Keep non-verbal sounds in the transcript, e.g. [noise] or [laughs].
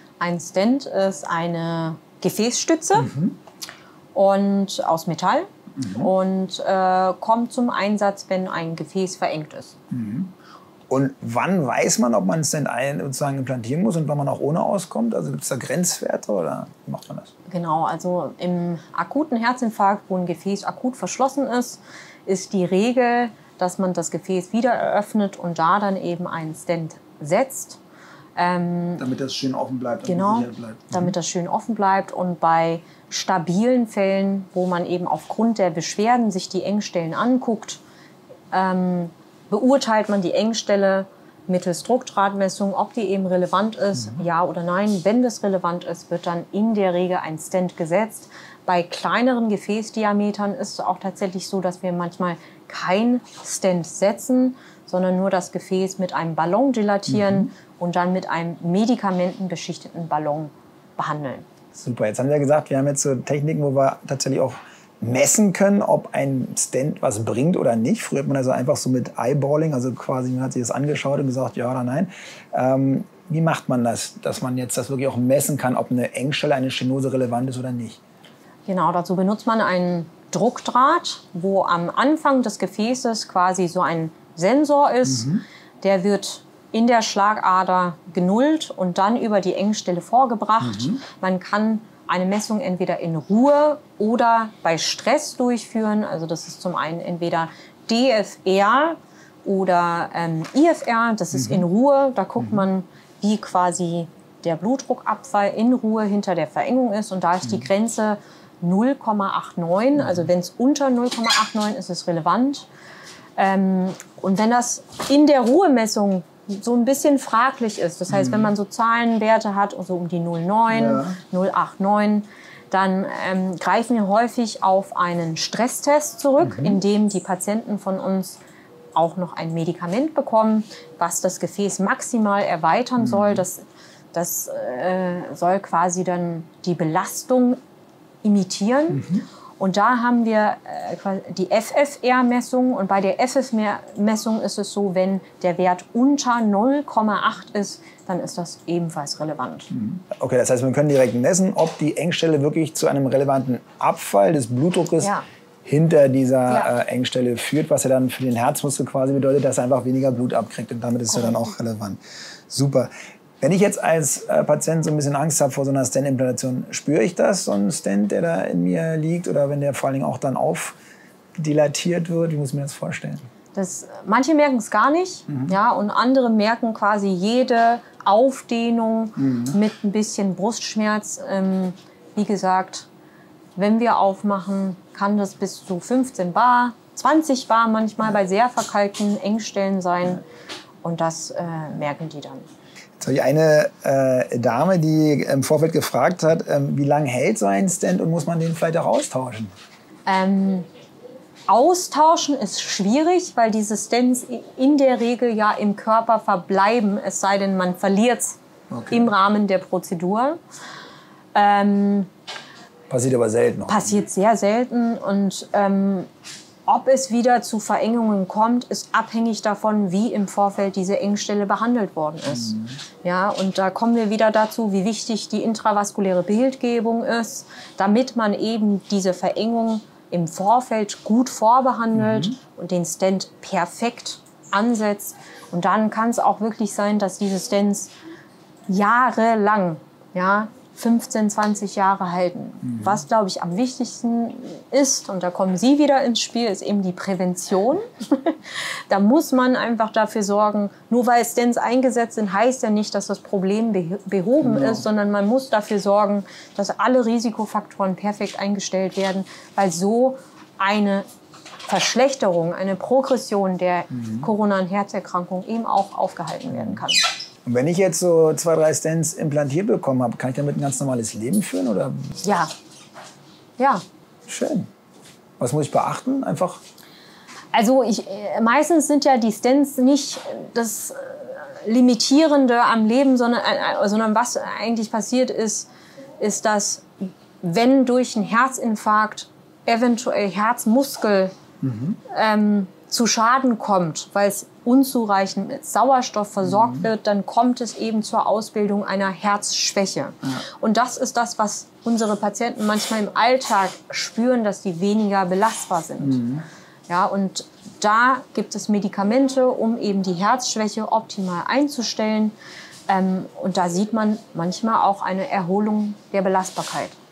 Ein Stent ist eine Gefäßstütze mhm. und aus Metall mhm. und äh, kommt zum Einsatz, wenn ein Gefäß verengt ist. Mhm. Und wann weiß man, ob man es denn ein, sozusagen implantieren muss und wann man auch ohne auskommt? Also gibt es da Grenzwerte oder wie macht man das? Genau, also im akuten Herzinfarkt, wo ein Gefäß akut verschlossen ist, ist die Regel, dass man das Gefäß wieder eröffnet und da dann eben einen Stent setzt. Ähm, damit das schön offen bleibt. Genau, bleibt. Mhm. damit das schön offen bleibt. Und bei stabilen Fällen, wo man eben aufgrund der Beschwerden sich die Engstellen anguckt, ähm, beurteilt man die Engstelle mittels Druckdrahtmessung, ob die eben relevant ist, mhm. ja oder nein. Wenn das relevant ist, wird dann in der Regel ein Stent gesetzt. Bei kleineren Gefäßdiametern ist es auch tatsächlich so, dass wir manchmal kein Stent setzen, sondern nur das Gefäß mit einem Ballon dilatieren mhm. und dann mit einem medikamentenbeschichteten Ballon behandeln. Super, jetzt haben wir gesagt, wir haben jetzt so Techniken, wo wir tatsächlich auch messen können, ob ein Stent was bringt oder nicht. Früher hat man also einfach so mit Eyeballing, also quasi man hat sich das angeschaut und gesagt, ja oder nein. Ähm, wie macht man das, dass man jetzt das wirklich auch messen kann, ob eine Engstelle, eine Stenose relevant ist oder nicht? Genau, dazu benutzt man einen Druckdraht, wo am Anfang des Gefäßes quasi so ein Sensor ist. Mhm. Der wird in der Schlagader genullt und dann über die Engstelle vorgebracht. Mhm. Man kann eine Messung entweder in Ruhe oder bei Stress durchführen. Also das ist zum einen entweder DFR oder ähm, IFR, das ist mhm. in Ruhe. Da guckt mhm. man, wie quasi der Blutdruckabfall in Ruhe hinter der Verengung ist. Und da ist die mhm. Grenze 0,89. Mhm. Also wenn es unter 0,89 ist, ist es relevant. Ähm, und wenn das in der Ruhemessung so ein bisschen fraglich ist. Das heißt, mhm. wenn man so Zahlenwerte hat, so um die 0,9, ja. 0,89, dann ähm, greifen wir häufig auf einen Stresstest zurück, mhm. in dem die Patienten von uns auch noch ein Medikament bekommen, was das Gefäß maximal erweitern mhm. soll. Das, das äh, soll quasi dann die Belastung imitieren. Mhm. Und da haben wir äh, die FFR-Messung. Und bei der FFR-Messung ist es so, wenn der Wert unter 0,8 ist, dann ist das ebenfalls relevant. Mhm. Okay, das heißt, wir können direkt messen, ob die Engstelle wirklich zu einem relevanten Abfall des Blutdruckes ja. hinter dieser ja. äh, Engstelle führt, was ja dann für den Herzmuskel quasi bedeutet, dass er einfach weniger Blut abkriegt. Und damit ist es ja dann auch relevant. Super. Wenn ich jetzt als äh, Patient so ein bisschen Angst habe vor so einer Stent-Implantation, spüre ich das, so ein Stent, der da in mir liegt? Oder wenn der vor allen Dingen auch dann aufdilatiert wird? Wie muss ich mir das vorstellen? Das, manche merken es gar nicht, mhm. ja, und andere merken quasi jede Aufdehnung mhm. mit ein bisschen Brustschmerz. Ähm, wie gesagt, wenn wir aufmachen, kann das bis zu 15 Bar, 20 Bar manchmal bei sehr verkalkten Engstellen sein. Und das äh, merken die dann. Jetzt habe ich eine äh, Dame, die im Vorfeld gefragt hat, ähm, wie lange hält so ein Stand und muss man den vielleicht auch austauschen? Ähm, austauschen ist schwierig, weil diese Stents in der Regel ja im Körper verbleiben, es sei denn, man verliert es okay. im Rahmen der Prozedur. Ähm, passiert aber selten. Passiert sehr selten und ähm, ob es wieder zu Verengungen kommt, ist abhängig davon, wie im Vorfeld diese Engstelle behandelt worden ist. Mhm. Ja, und da kommen wir wieder dazu, wie wichtig die intravaskuläre Bildgebung ist, damit man eben diese Verengung im Vorfeld gut vorbehandelt mhm. und den Stent perfekt ansetzt. Und dann kann es auch wirklich sein, dass diese Stents jahrelang ja, 15, 20 Jahre halten. Mhm. Was, glaube ich, am wichtigsten ist, und da kommen Sie wieder ins Spiel, ist eben die Prävention. [laughs] da muss man einfach dafür sorgen, nur weil Stents eingesetzt sind, heißt ja nicht, dass das Problem behoben genau. ist, sondern man muss dafür sorgen, dass alle Risikofaktoren perfekt eingestellt werden, weil so eine Verschlechterung, eine Progression der mhm. koronaren Herzerkrankung eben auch aufgehalten werden kann. Und wenn ich jetzt so zwei, drei Stents implantiert bekommen habe, kann ich damit ein ganz normales Leben führen? Oder? Ja. Ja. Schön. Was muss ich beachten? Einfach. Also ich, äh, meistens sind ja die Stents nicht das äh, Limitierende am Leben, sondern, äh, sondern was eigentlich passiert ist, ist, dass wenn durch einen Herzinfarkt eventuell Herzmuskel mhm. ähm, zu Schaden kommt, weil es unzureichend mit Sauerstoff versorgt mhm. wird, dann kommt es eben zur Ausbildung einer Herzschwäche. Ja. Und das ist das, was unsere Patienten manchmal im Alltag spüren, dass die weniger belastbar sind. Mhm. Ja, und da gibt es Medikamente, um eben die Herzschwäche optimal einzustellen. Ähm, und da sieht man manchmal auch eine Erholung der Belastbarkeit.